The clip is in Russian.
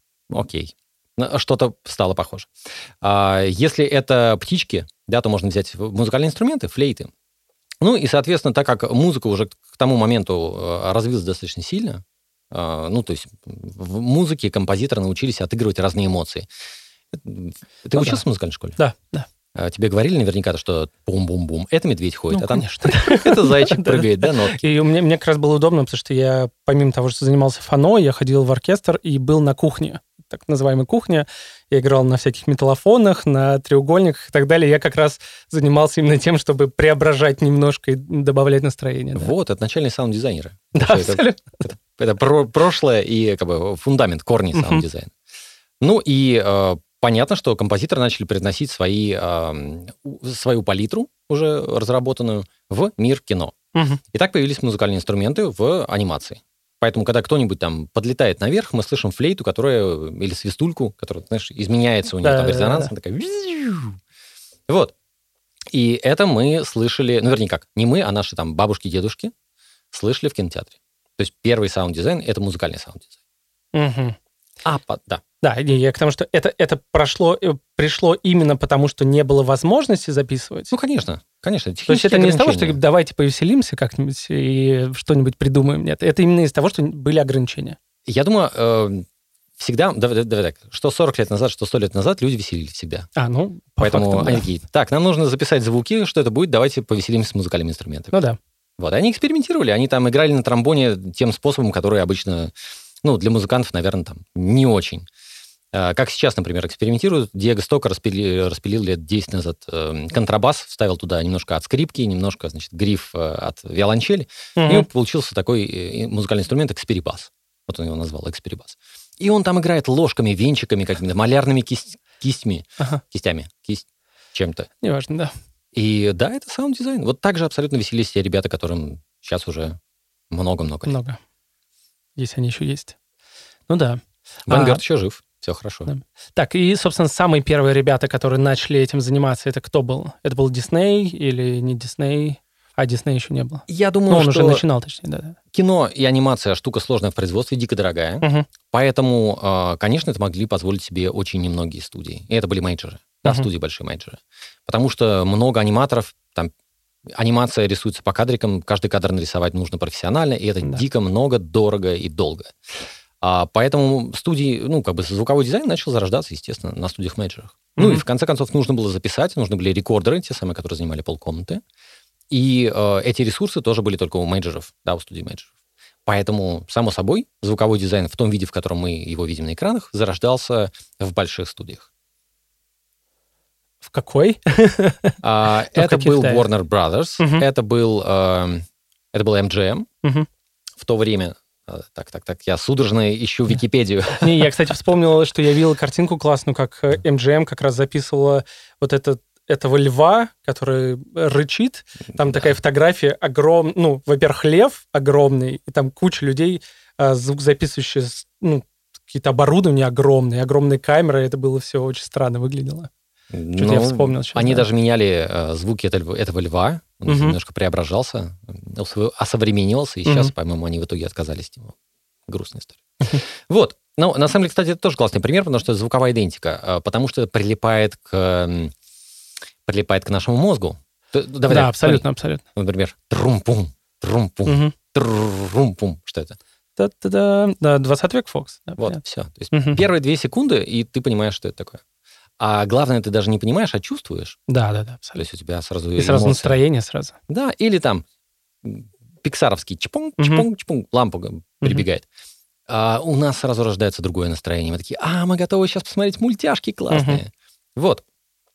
Окей. Что-то стало похоже. А если это птички, да, то можно взять музыкальные инструменты, флейты, ну и, соответственно, так как музыка уже к тому моменту э, развилась достаточно сильно, э, ну, то есть в музыке композиторы научились отыгрывать разные эмоции. Ты ну, учился да. в музыкальной школе? Да, да. А тебе говорили наверняка, что бум-бум-бум, это медведь ходит, ну, а там конечно. это зайчик прыгает, да, нотки. И мне, мне как раз было удобно, потому что я, помимо того, что занимался фано, я ходил в оркестр и был на кухне так называемой кухне. Я играл на всяких металлофонах, на треугольниках и так далее. Я как раз занимался именно тем, чтобы преображать немножко и добавлять настроение. Да. Вот, это начальные саунд-дизайнеры. Да, Это- абсолютно. Это, это про- прошлое и как бы фундамент, корни саунд-дизайна. Ну и э, понятно, что композиторы начали приносить свои, э, свою палитру, уже разработанную, в мир кино. Мгм. И так появились музыкальные инструменты в анимации. Поэтому, когда кто-нибудь там подлетает наверх, мы слышим флейту, которая, или свистульку, которая, знаешь, изменяется у нее Да, там резонанс, да. она такая... Вот. И это мы слышали, ну, вернее, как, не мы, а наши там бабушки, дедушки слышали в кинотеатре. То есть первый саунд-дизайн — это музыкальный саунд-дизайн. Мгм. А, по- да. Да, я к тому, что это, это прошло, э, пришло именно потому, что не было возможности записывать. Ну, конечно, конечно. То есть это не из того, что давайте повеселимся как-нибудь и что-нибудь придумаем. Нет, это именно из того, что были ограничения. Я думаю, э, всегда, давай, давай так, что 40 лет назад, что 100 лет назад люди веселились всегда. А, ну, по Поэтому фактам, да. они такие, так, нам нужно записать звуки, что это будет, давайте повеселимся с музыкальными инструментами. Ну да. Вот, они экспериментировали, они там играли на тромбоне тем способом, который обычно, ну, для музыкантов, наверное, там не очень. А, Как сейчас, например, экспериментируют. Диего Стока распили- распилил лет 10 назад э, контрабас, вставил туда немножко от скрипки, немножко, значит, гриф э, от виолончели. И него Мгм. получился такой э, музыкальный инструмент эксперибас. Вот он его назвал, эксперибас. И он там играет ложками, венчиками, какими-то малярными кисть- кистьми, Ага, кистями, кисть чем-то. неважно, да. И да, это саунд-дизайн. Вот так же абсолютно веселились те ребята, которым сейчас уже много-много лет. Много. Если они еще есть. Ну да. Вангард А, еще жив, все хорошо. Да. Так, и, собственно, самые первые ребята, которые начали этим заниматься, это кто был? Это был Дисней или не Дисней? А Дисней еще не было. Я Ну, думаю, он что уже начинал, точнее, да. кино и анимация штука сложная в производстве, дико дорогая. Мгм. Поэтому, э, конечно, это могли позволить себе очень немногие студии. И это были мейджеры. Да, Мгм. студии большие мейджеры. Потому что много аниматоров, там анимация рисуется по кадрикам, каждый кадр нарисовать нужно профессионально, и это Да. дико много, дорого и долго. А, поэтому студии, ну, как бы звуковой дизайн начал зарождаться, естественно, на студиях мейджерах. Ну и в конце концов нужно было записать, нужны были рекордеры, те самые, которые занимали полкомнаты. И э, эти ресурсы тоже были только у мейджеров, да, у студий мейджеров. Поэтому, само собой, звуковой дизайн в том виде, в котором мы его видим на экранах, зарождался в больших студиях. Какой? А, это был каких-то- Warner Brothers, Мгм. это был, э, это был MGM Мгм. в то время. Э, Так, так, так, я судорожно ищу Википедию. Не, я, кстати, вспомнил, что я видел картинку классную, как э, MGM как раз записывала вот этот этого льва, который рычит. Там Да. такая фотография огром... Ну, во-первых, лев огромный, и там куча людей, а, звук записывающие, ну, какие-то оборудования огромные, огромные камеры. Это было все очень странно выглядело. Что-то я Ну, вспомнил сейчас, Они да. даже меняли э, звуки этого, этого льва, он Мгм. немножко преображался, осов- осовременивался, и Мгм. сейчас, по-моему, они в итоге отказались от него. Грустная история. Вот. Ну, на самом деле, кстати, это тоже классный пример, потому что это звуковая идентика, э, потому что это прилипает к, прилипает к нашему мозгу. Давай да, так, абсолютно, абсолютно. смотри, Например, трум-пум, трум-пум, Мгм. трум-пум. Что это? Та-та-да. Да, 20 век Фокс. Да, Вот, понятно. все. То есть Мгм. первые две секунды, и ты понимаешь, что это такое. А главное, ты даже не понимаешь, а чувствуешь. Да, да, да, То абсолютно. есть у тебя сразу И сразу эмоции. настроение сразу. Да, или там пиксаровский чпонг, Мгм. чпонг, чпонг, лампа прибегает. А у нас сразу рождается другое настроение. Мы такие, а, мы готовы сейчас посмотреть мультяшки классные. Вот.